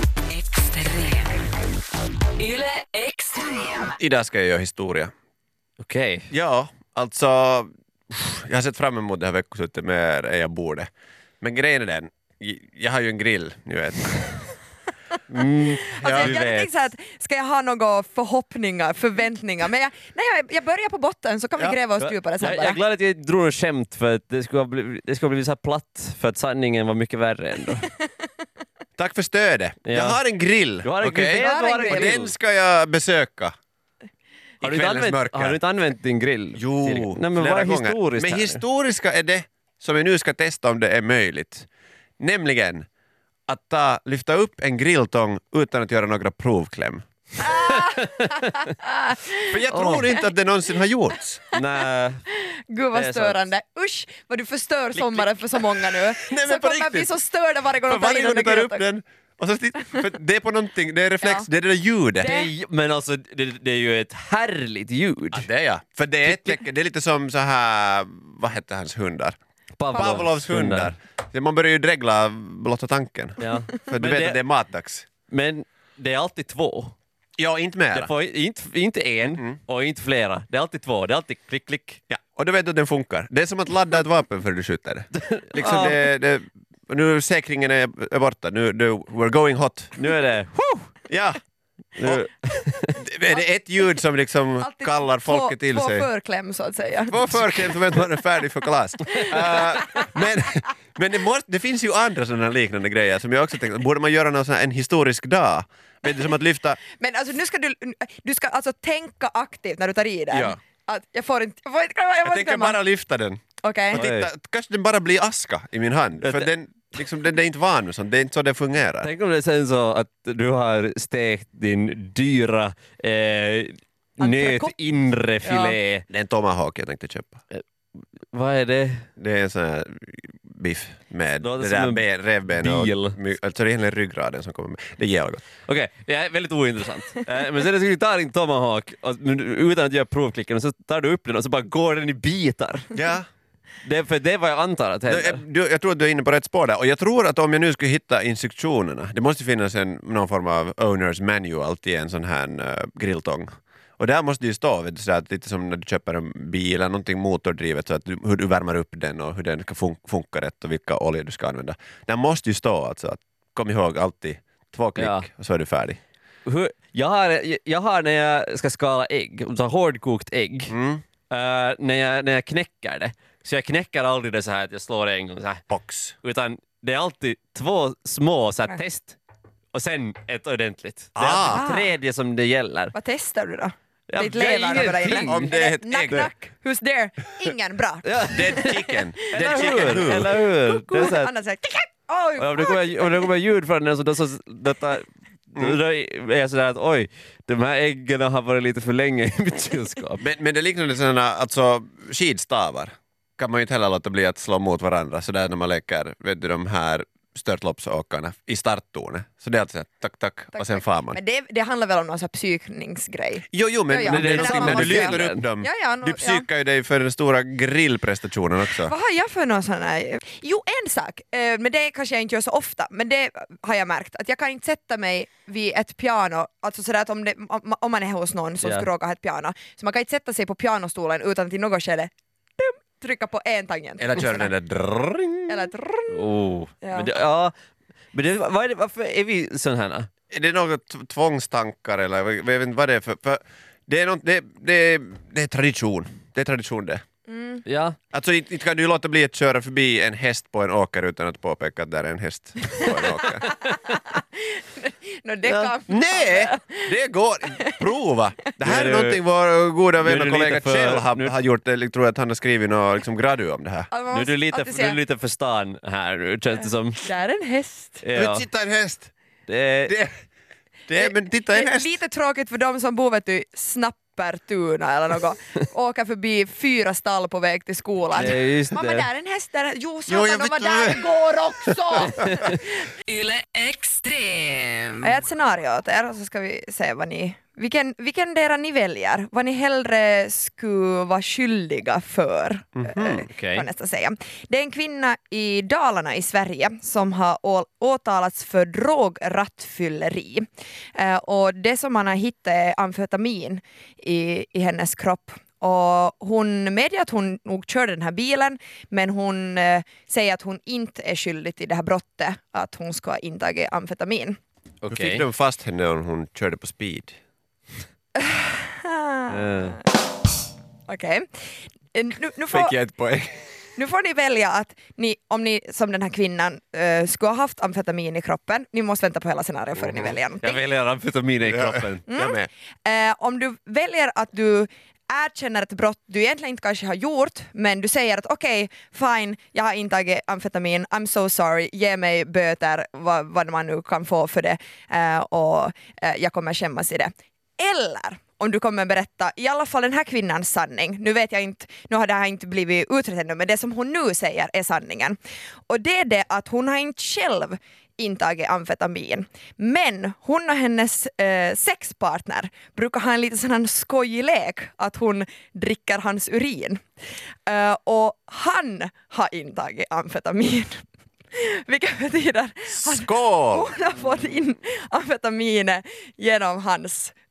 Extrem. Yle Extrem. Idag ska jag göra historia. Okej. Ja, alltså... Jag har sett fram emot det här veckoslutet mer än jag borde. Men grejen är den, j- jag har ju en grill, ni vet. Mm, Alltså, du jag hade tänkt så här att ska jag ha några förhoppningar, förväntningar? Men jag, nej, jag, jag börjar på botten så kan vi Ja. gräva oss djupare sen Jag, jag är bara. glad att jag drog något skämt för att det skulle ha blivit, det skulle ha blivit så här platt för att sanningen var mycket värre ändå. Tack för stödet. Ja. Jag har en grill, Du har en okej? grill, Du har en Och grill. den ska jag besöka. Har I du, inte kvällens använt, mörker. har du inte använt din grill? Jo, tidigare? Nej, men vad flera är gånger. historiskt Men här? historiska är det som vi nu ska testa om det är möjligt. Nämligen att ta, lyfta upp en grilltång utan att göra några provkläm. För jag tror inte att det någonsin har gjorts. Nej, Gud Det är vad störande. Usch vad du förstör sommaren för så många nu. men på så kommer bli riktigt. så störda varje gång För de tar varje in gång du under tar upp gröten. den och så, sti- för det är på någonting, det är reflex, Ja. det är det där ljudet. det är, ju- men alltså det, det är ju ett härligt ljud. Ja, det är jag. För det är ett tecken, det är lite som så här, vad hette hans hundar? Pavlovs hundar. Man börjar ju dregla av blotta tanken. Ja. För du Men vet det- att det är matdags. Men det är alltid två. Ja, inte Det mera. får, inte, inte en Mm. och inte flera. Det är alltid två. Det är alltid klick, klick. Ja, och du vet du att den funkar. Det är som att ladda ett vapen för du skjuter det. Liksom Ja. det, det nu säkringen är, är borta, nu det, we're going hot. Nu är det... Woo! Ja, Nu, det är det ett ljud som liksom Alltid kallar två- folket till sig. Två förkläm så att säga. Två förkläm så vet man att man är färdig för kalas. Eh, men men det, måste, det finns ju andra sådana liknande grejer som jag också tänkte, borde man göra någon sån här, en historisk dag? Vet du, som att lyfta, Men alltså nu ska du, du ska alltså tänka aktivt när du tar i den. Ja. Att jag får inte, jag får inte, jag jag får inte tänker glömma. bara lyfta den. Okej. Och titta, kanske den bara blir aska i min hand, för Vet- den, liksom, den, den är inte van med sånt, det är inte så det fungerar. tänk om det är sen så att du har stekt din dyra eh, nötinre filé. Det är en tomahawk jag tänkte köpa. Vad är det? Det är en sån här biff med Låter det som där en ben, revben och bil. my- alltså det är egentligen ryggraden som kommer med. Det ger jag gott. Okej, det är väldigt ointressant. Eh, Men sen skulle du ta din tomahawk och, men utan att göra provklicken och så tar du upp den och så bara går den i bitar. Ja. Det, för det är vad jag antar att Du, händer. eh, du, jag tror att du är inne på rätt spår där och jag tror att om jag nu skulle hitta instruktionerna, det måste finnas en, någon form av owners manual till en sån här eh, grilltång. Och där måste det ju stå, vet du, så att lite som när du köper en bil eller någonting motordrivet, så att du, hur du värmer upp den och hur den ska fun- funka rätt och vilka oljor du ska använda. Där måste ju stå alltså att kom ihåg alltid två klick Ja. och så är du färdig. Hur, jag, har, jag- jag har när jag ska skala ägg, om så här hårdkokt ägg, Mm. eh, när, jag, när jag knäcker det. Så jag knäcker aldrig det så här att jag slår det en gång så här. Box. Utan det är alltid två små så här, Ja. test och sen ett ordentligt. Det är Ah. alltid tredje som det gäller. Vad testar du då? Jag Ditt vet lever och ingenting. grejer. Om det är ett ägg. Knack, knack, who's there? Ingen, bra. Dead chicken. Dead Eller chicken hur? hur? Eller hur? Det är så här, Annars säger oj, Och Om det kommer, om det kommer ljud från den så då, så, detta, då är jag sådär att oj, de här äggen har varit lite för länge i mitt kylskåp. Men, men det liknade sådana, alltså skidstavar kan man ju inte heller låta bli att slå mot varandra sådär när man leker, vet du, de här störtloppsåkarna i starttornet. Så det är alltid såhär tack, tack, och sen far man. Men det, det handlar väl om någon sån här psykningsgrej? Jo, jo, men, Ja, ja, men det är men någonting man när du måste lyfter göra upp det. dem. Ja, ja, no, Du psykar ju dig för den stora grillprestationen också. Vad har jag för någon sån här... Jo, en sak, eh, men det kanske jag inte gör så ofta, men det har jag märkt att jag kan inte sätta mig vid ett piano, alltså sådär att om, det, om, om man är hos någon som Ja. skulle råka ha ett piano, så man kan inte sätta sig på pianostolen utan att i något skede dum, trycka på en tangent. Eller kör den där drrrring. Eller trrrrn. Oh. Ja. Men det, ja. Men det, vad är det, varför är vi sådana här? Är det något t- tvångstankar eller vad- jag vet inte vad det är för... för det, är något, det, det, det är tradition. Det är tradition det. Mm. Ja. Alltså inte inte kan du ju låta bli att köra förbi en häst på en åker utan att påpeka att där är en häst på en åker. Nå, det Ja. kan... Nej, det går Prova! Det här Nu är är du- någonting vår goda nu är vän du och lite kollega för- Kjell har, nu- har gjort. Jag tror att han har skrivit någon liksom gradu om det här. Alltså, man Nu är måste- du lite, att det nu är ser- du lite för stan här nu, känns det som. Där är en häst. Men Ja. titta en häst! Det, Det, det, men titta Det en är häst! lite tråkigt för de som bor vet du, i Snappertuna eller något, åker förbi fyra stall på väg till skolan. det är just Mamma, det. där är en häst, där är... Jo, Jo, jag satan, de vet var inte. där igår också! Yle Extrem. Jag har ett scenario åt er och så ska vi se vad ni Vilken, vilken dera ni väljer, vad ni hellre skulle vara skyldiga för. eh, okej. kan jag nästan säga. Det är en kvinna i Dalarna i Sverige som har å- åtalats för drograttfylleri. Eh, och det som man har hittat är amfetamin i, i hennes kropp. Och hon medger att hon nog körde den här bilen men hon eh, säger att hon inte är skyldig till det här brottet, att hon ska ha intagit amfetamin. Hur Okej. fick de fast henne när hon körde på speed? Eh, Ah, Okej. Eh, Nu, nu får... Fick jag ett poäng? Nu får ni välja att ni, om ni som den här kvinnan eh, skulle ha haft amfetamin i kroppen, ni måste vänta på hela scenariot före ni väljer jag någonting. väljer amfetamin i kroppen. Jag med. Eh, om du väljer att du erkänner ett brott du egentligen inte kanske har gjort, men du säger att okej, fine, jag har intagit amfetamin, I'm so sorry, ge mig böter, vad, vad man nu kan få för det, eh, och eh, jag kommer skämmas i det. Eller om du kommer berätta i alla fall den här kvinnans sanning. Nu vet jag inte, nu har det här inte blivit utrett ännu, men det som hon nu säger är sanningen. Och det är det att hon har inte själv intagit amfetamin. Men hon och hennes eh, sexpartner brukar ha en liten sån här skojig lek att hon dricker hans urin. Eh, och han har intagit amfetamin. Vilket betyder att Skål! hon har fått in amfetaminet genom hans